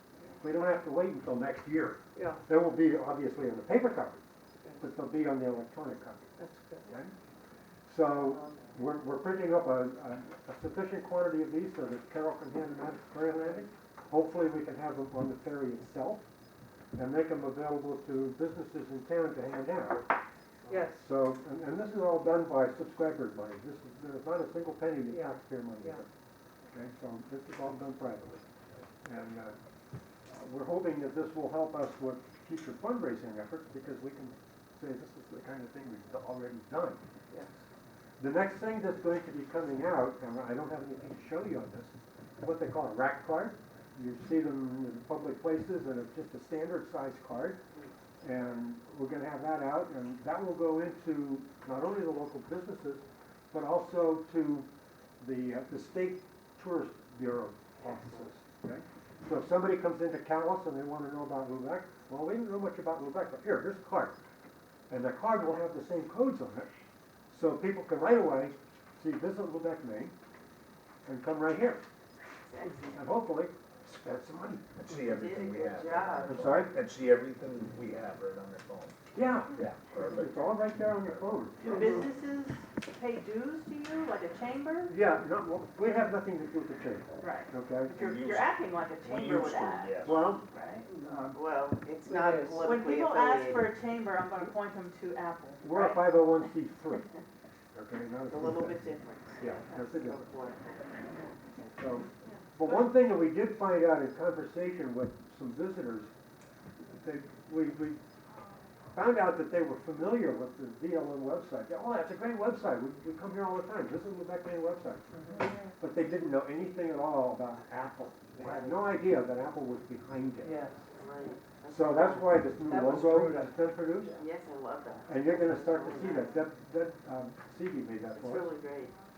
We don't have to wait until next year. yeah, They will be obviously on the paper copy, but they'll be on the electronic copy, that's good. right? So we're, we're printing up a, a a sufficient quantity of these so that Carol can hand them out at ferry landing. Hopefully, we can have them on the ferry itself and make them available to businesses in town to hand out. Yes, So, and, and this is all done by subscriber money, this is, there's not a single penny in Yeah. taxpayer money. Yeah. Okay, so this is all done privately. And, uh, we're hoping that this will help us with future fundraising efforts, because we can say this is the kind of thing we've already done. yes, The next thing that's going to be coming out, and I don't have anything to show you on this, is what they call a rack card. You see them in public places, and it's just a standard size card. And we're gonna have that out, and that will go into not only the local businesses, but also to the, uh, the state tourist bureau offices, okay? So if somebody comes into Callis and they wanna know about Lubec, well, we didn't know much about Lubec, but here, here's a card. And the card will have the same codes on it, so people can right away see visit Lubec, Maine, and come right here, and hopefully spend some money. And see everything we have. Good job. I'm sorry? And see everything we have right on their phone. Yeah, Yeah. it's all right there on your phone. Do businesses pay dues to you, like a chamber? Yeah, no, well, we have nothing to do with the change, Right. okay? But you're, you're acting like a We chamber used would to, act, yes. Well, um, right? Well, it's not It is. politically When affiliated. people ask for a chamber, I'm gonna point them to Apple. we're a right? five oh one C three. Okay, not It's a little bit different. Yeah, that's a difference. for. So, but one thing that we did find out in conversation with some visitors, they, we, we found out that they were familiar with the VLM website. They, Oh, that's a great website, we, we come here all the time, this is the Beckman website. But they didn't know anything at all about Apple. They had no idea that Apple was behind it. Yes, right. So that's why this new That was logo rude. has been produced, Yes, I love that. and you're gonna start to see that, that, that, um, CD made that It's for us. really great.